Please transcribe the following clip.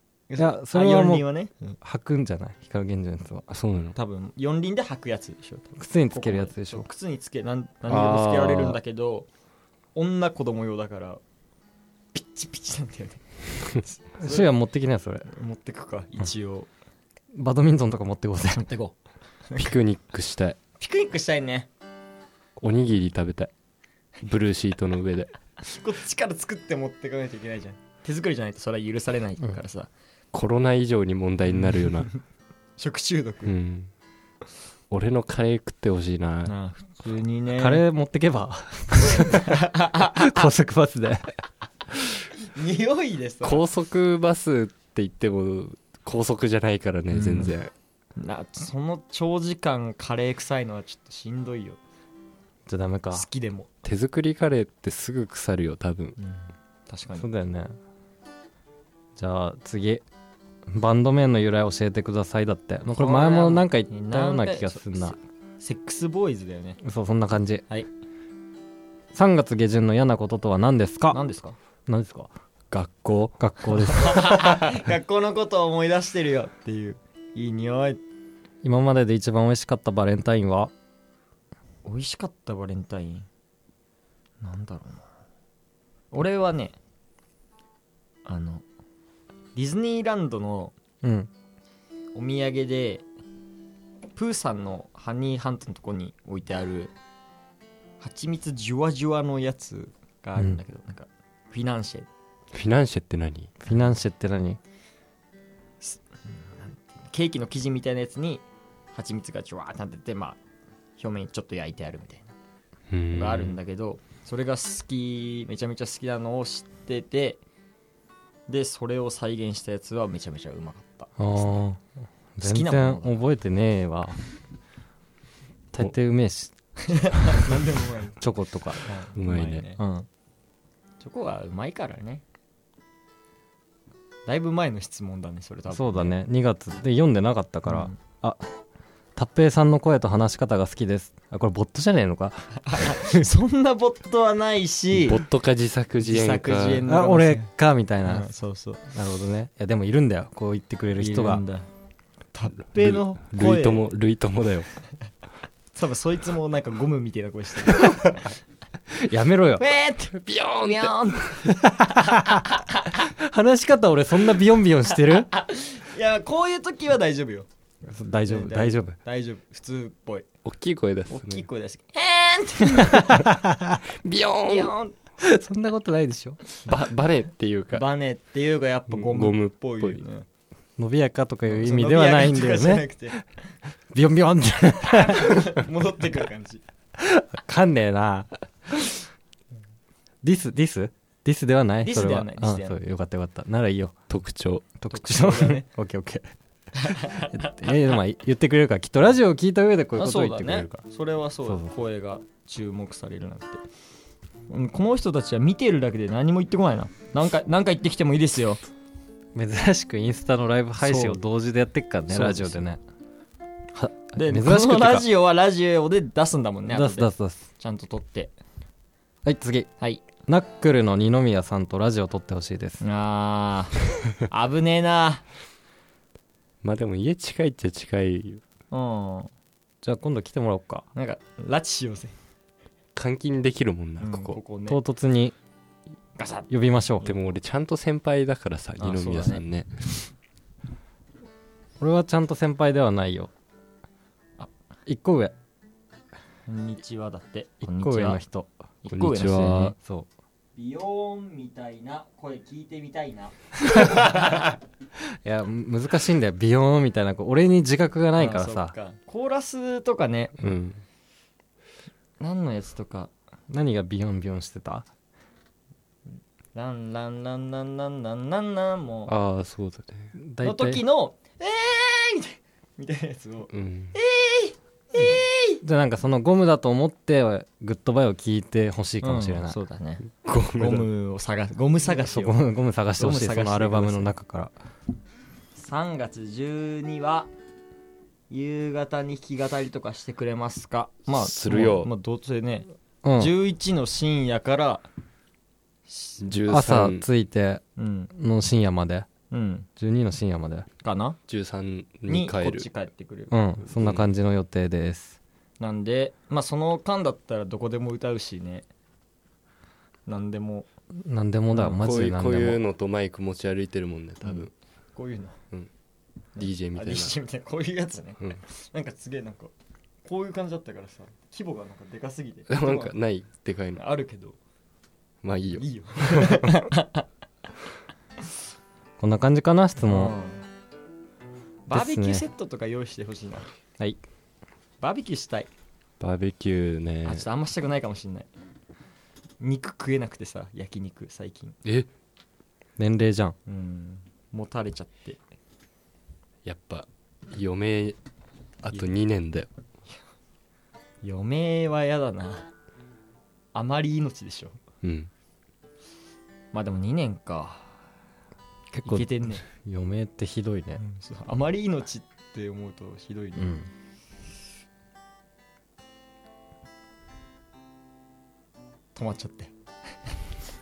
いやそれはもうあ四輪はねうん履くんじゃない光源氏のやつはあそうな の多分四輪で履くやつでしょ多分靴につけるやつでしそょう靴につけなん何でもつけられるんだけど女子供用だからピッチピチなんだよねシュア持ってきなよ それ持ってくか一応バドミントンとか持ってこうぜ持ってこうピクニックしたいピクニックしたいねおにぎり食べたいブルーシートの上でこっちから作って持ってかないといけないじゃん手作りじゃないとそれは許されないからさ、コロナ以上に問題になる ような食中毒、うん俺のカレー食ってほしいななあ普通にねカレー持ってけば 高速バスで匂いです高速バスって言っても高速じゃないからね、うん全然なその長時間カレー臭いのはちょっとしんどいよじゃダメか好きでも、手作りカレーってすぐ腐るよ多分確かにそうだよねじゃあ次バンド名の由来教えてくださいだってもうこれ前もなんか言ったような気がすんなセックスボーイズだよねそうそんな感じはい3月下旬の嫌なこととは何ですか何ですか何ですか学校学校です学校のことを思い出してるよっていういい匂い 今までで一番美味しかったバレンタインは美味しかったバレンタインなんだろうな俺はねあのディズニーランドのうんお土産でプーさんのハニーハントのとこに置いてある蜂蜜ジュワジュワのやつがあるんだけど、なんかフィナンシェフィナンシェって何フィナンシェって何ケーキの生地みたいなやつに蜂蜜がジュワーってなっててまあ表面ちょっと焼いてあるみたいなうんのがあるんだけど、それが好きめちゃめちゃ好きなのを知っててでそれを再現したやつはめちゃめちゃうまかった あー好き全なもの然覚えてねえわ大抵うめえし何でもうまい、チョコとかうまいねうんチョコはうまいからねだいぶ前の質問だねそれ多分そうだね2月で読んでなかったからうん達平さんの声と話し方が好きですあこれボットじゃねえのか そんなボットはないしボットか自作自演か自作自演あ俺かみたいなうんそうそうなるほどねいやでもいるんだよこう言ってくれる人いがるんだ達平のル声イともルイともだよ多分そいつもなんかゴムみたいな声してるやめろよえーってビヨーンビヨーン話し方俺そんなビヨンビヨンしてるいやこういう時は 大丈夫よそう大丈夫 大丈夫大丈夫普通っぽい大きい声出すね大きい声出してえーんビヨビヨーンーンそんなことないでしょババネっていうかバネっていうかやっぱゴムっぽいよゴね伸びやかとかいう意味ではないんだよねビヨンビヨンって戻ってくる感じわかんねえなディスディスディスではないディスそれはではないディスであはないそうよかったよかったならいいよ特徴特徴のオ徴だねッケーオッケー ええまあ言ってくれるからきっとラジオを聞いた上でこういうあことそをう言ってだくれねるからそれはそうだそうそう声が注目されるなんてうんこの人たちは見てるだけで何も言ってこないな何か何か言ってきてもいいですよ珍しくインスタのライブ配信を同時でやってっからねそうラジオでねはで珍こしくのてかラジオはラジオで出すんだもんね出す後出です出すちゃんと撮ってはい次はいナックルの二宮さんとラジオ撮ってほしいですあー危ねえなまあでも家近いっちゃ近いようんじゃあ今度来てもらおうかなんか拉致しようぜ監禁できるもんな、こうんこここね唐突にガサッ呼びましょうでも俺ちゃんと先輩だからさあ二宮さんね俺はちゃんと先輩ではないよ一個上こんにちはだってこん一に個ち上のは人一個上の人だよこんにちねはそビヨーンみたいな声聞いてみたいなういやむ難しいんだよビヨーンみたいなこう俺に自覚がないからあそさっコーラスとかねうん何のやつとか何がビヨンビヨンしてたランランランランランランランランもああそうだね大の時体のえーいみたいなやつをうんじゃあなんかそのゴムだと思ってグッドバイを聞いてほしいかもしれない、うんそうだねゴゴムを探すゴム探しそうをゴムゴム探してほしいゴム探してそのアルバムの中から3月12は夕方に弾き語りとかしてくれますかまあするよまあ、どうせね、うん11の深夜から朝13着いてうんの深夜までうん12の深夜までかな13ににこ帰っるち帰ってくる、うんそんな感じの予定です、なんでまあその間だったらどこでも歌うしねなんでもなんでもだ、うんマこジうでいうなんこうでいうものとマイク持ち歩いてるもんね多分、こういうの DJ みあたいな DJ みたいなこういうやつね、うんなんかすげえなんかこういう感じだったからさ規模がなんかでかすぎてなんかないでかいのあるけどまあいいよいいよこんな感じかな質問、うんバーベキューセットとか用意してほしいな、はいバーベキューしたい、バーベキューねあちょっとあんましたくないかもしんない肉食えなくてさ焼肉最近え年齢じゃんうんもたれちゃってやっぱ余命あと2年だよ余命はやだなあまり命でしょうんまあでも2年か結い構けてんね、余命ってひどいねそうあまり命って思うとひどいね、うん止まっちゃって